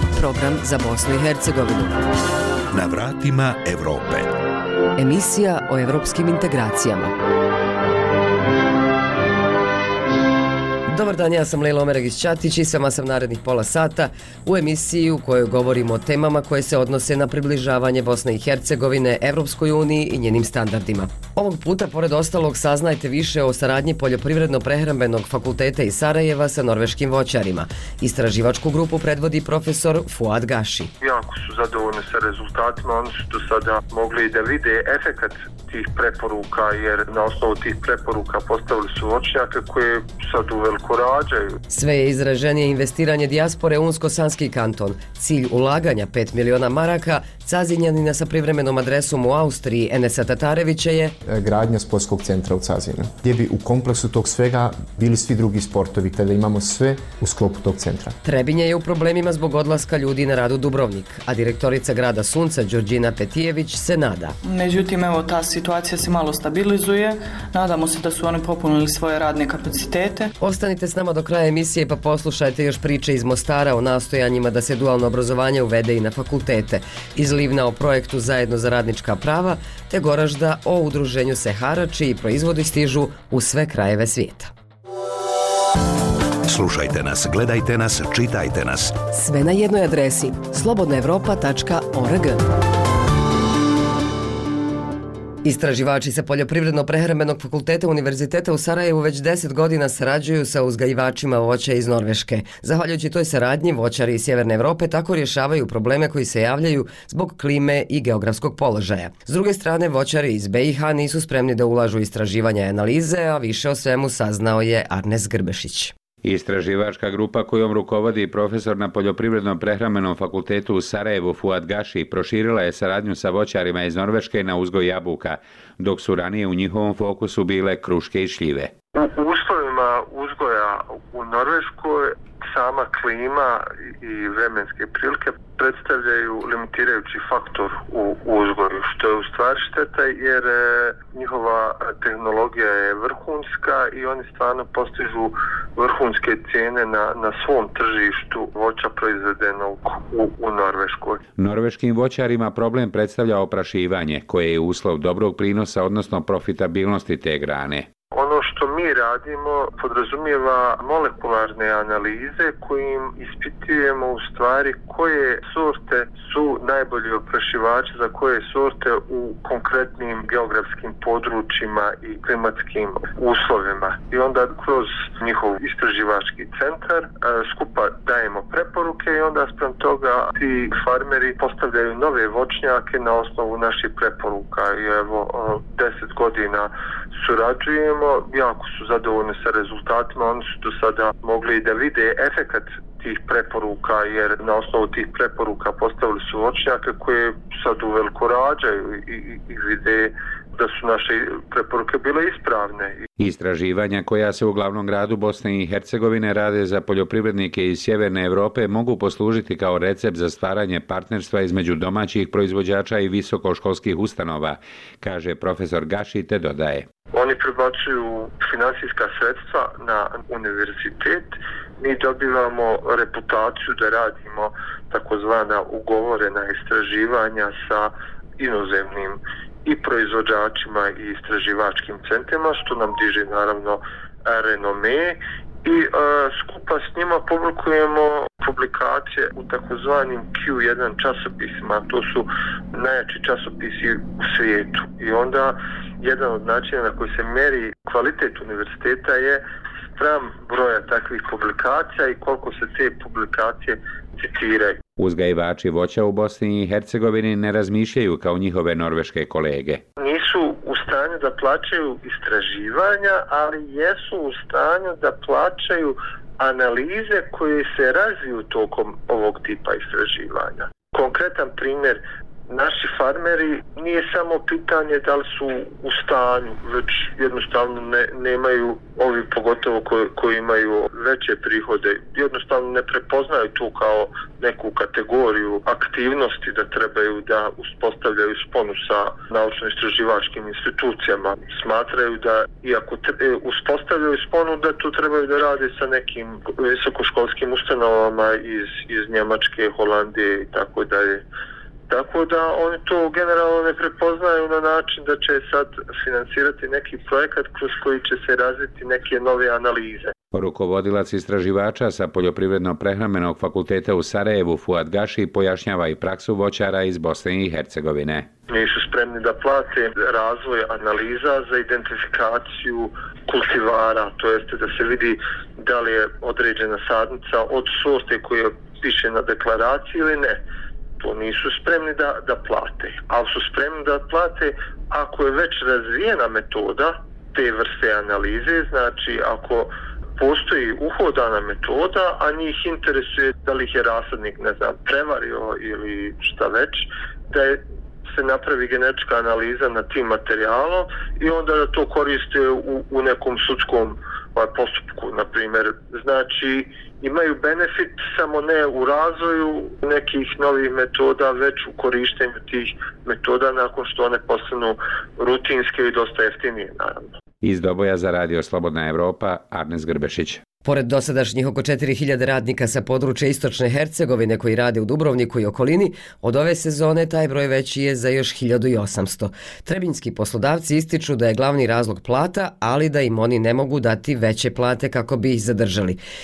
Program za Bosnu i Hercegovinu. Na vratima Evrope. Emisija o evropskim integracijama. Dobar dan, ja sam Lejla Omeregić Ćatić i sama sam narednih pola sata u emisiji u kojoj govorimo o temama koje se odnose na približavanje Bosne i Hercegovine Evropskoj uniji i njenim standardima. Ovog puta, pored ostalog, saznajte više o saradnji Poljoprivredno-prehrambenog fakulteta iz Sarajeva sa norveškim voćarima. Istraživačku grupu predvodi profesor Fuad Gaši. Jako su zadovoljni sa rezultatima, oni su do sada mogli da vide efekat tih preporuka, jer na osnovu tih preporuka postavili su voćnjake koje sad u veliko rađaju. Sve je izraženije investiranje dijaspore Unsko-Sanski kanton. Cilj ulaganja 5 miliona maraka, Cazinjanina sa privremenom adresom u Austriji Enesa Tatarevića je gradnja sportskog centra u Cazinu, gdje bi u kompleksu tog svega bili svi drugi sportovi, kada imamo sve u sklopu tog centra. Trebinje je u problemima zbog odlaska ljudi na radu Dubrovnik, a direktorica grada Sunca, Đorđina Petijević, se nada. Međutim, evo, ta situacija se malo stabilizuje. Nadamo se da su oni popunili svoje radne kapacitete. Ostanite s nama do kraja emisije pa poslušajte još priče iz Mostara o nastojanjima da se dualno obrazovanje uvede i na fakultete. Iz Livna o projektu Zajedno za radnička prava, te Goražda o udruženju Sehara, čiji proizvodi stižu u sve krajeve svijeta. Slušajte nas, gledajte nas, čitajte nas. Sve na jednoj adresi slobodnaevropa.org. Istraživači sa Poljoprivredno-prehrambenog fakulteta Univerziteta u Sarajevu već 10 godina sarađuju sa uzgajivačima voća iz Norveške. Zahvaljujući toj saradnji, voćari iz Sjeverne Evrope tako rješavaju probleme koji se javljaju zbog klime i geografskog položaja. S druge strane, voćari iz BiH nisu spremni da ulažu istraživanja i analize, a više o svemu saznao je Arnes Grbešić. Istraživačka grupa kojom rukovodi profesor na Poljoprivrednom prehramenom fakultetu u Sarajevu Fuad Gaši proširila je saradnju sa voćarima iz Norveške na uzgoj jabuka, dok su ranije u njihovom fokusu bile kruške i šljive. U uslovima uzgoja u Norveškoj sama klima i vremenske prilike predstavljaju limitirajući faktor u uzgoju, što je u stvari šteta jer e, njihova tehnologija je vrhunska i oni stvarno postižu vrhunske cijene na, na svom tržištu voća proizvedenog u, u Norveškoj. Norveškim voćarima problem predstavlja oprašivanje, koje je uslov dobrog prinosa, odnosno profitabilnosti te grane. Ono što mi radimo podrazumijeva molekularne analize kojim ispitujemo u stvari koje sorte su najbolji oprašivači za koje sorte u konkretnim geografskim područjima i klimatskim uslovima. I onda kroz njihov istraživački centar e, skupa dajemo preporuke i onda sprem toga ti farmeri postavljaju nove voćnjake na osnovu naših preporuka i evo deset godina surađujemo, jako su zadovoljni sa rezultatima, oni su do sada mogli da vide efekat tih preporuka, jer na osnovu tih preporuka postavili su voćnjake koje sad u veliko rađaju i, i, i vide da su naše preporuke bile ispravne. Istraživanja koja se u glavnom gradu Bosne i Hercegovine rade za poljoprivrednike iz Sjeverne Evrope mogu poslužiti kao recept za stvaranje partnerstva između domaćih proizvođača i visokoškolskih ustanova, kaže profesor Gaši te dodaje. Oni prebacuju finansijska sredstva na univerzitet, mi dobivamo reputaciju da radimo takozvana ugovorena istraživanja sa inozemnim i proizvođačima i istraživačkim centrima, što nam diže naravno renome i e, skupa s njima publikujemo publikacije u takozvanim Q1 časopisima, to su najjači časopisi u svijetu. I onda jedan od načina na koji se meri kvalitet univerziteta je spram broja takvih publikacija i koliko se te publikacije citiraju. Uzgajivači voća u Bosni i Hercegovini ne razmišljaju kao njihove norveške kolege. Nisu stanju da plaćaju istraživanja, ali jesu u stanju da plaćaju analize koje se razviju tokom ovog tipa istraživanja. Konkretan primjer naši farmeri nije samo pitanje da li su u stanju, već jednostavno ne, nemaju ovi pogotovo koji, koji imaju veće prihode, jednostavno ne prepoznaju tu kao neku kategoriju aktivnosti da trebaju da uspostavljaju sponu sa naučno-istraživačkim institucijama. Smatraju da iako tre, e, uspostavljaju sponu da tu trebaju da rade sa nekim visokoškolskim ustanovama iz, iz Njemačke, Holandije i tako dalje. Tako da oni to generalno ne prepoznaju na način da će sad finansirati neki projekat kroz koji će se razviti neke nove analize. Rukovodilac istraživača sa Poljoprivredno-prehrambenog fakulteta u Sarajevu Fuad Gaši pojašnjava i praksu voćara iz Bosne i Hercegovine. Nisu spremni da plate razvoj analiza za identifikaciju kultivara, to jeste da se vidi da li je određena sadnica od sorte koje piše na deklaraciji ili ne to nisu spremni da, da plate. Ali su spremni da plate ako je već razvijena metoda te vrste analize, znači ako postoji uhodana metoda, a njih interesuje da li ih je rasadnik, ne znam, prevario ili šta već, da je se napravi genetička analiza na tim materijalom i onda da to koriste u, u nekom sudskom ovaj, postupku, na primjer. Znači, imaju benefit samo ne u razvoju nekih novih metoda, već u korištenju tih metoda nakon što one postanu rutinske i dosta jeftinije, naravno. Iz Doboja za radio Slobodna Evropa, Arnes Grbešić. Pored dosadašnjih oko 4000 radnika sa područja Istočne Hercegovine koji rade u Dubrovniku i okolini, od ove sezone taj broj veći je za još 1800. Trebinski poslodavci ističu da je glavni razlog plata, ali da im oni ne mogu dati veće plate kako bi ih zadržali.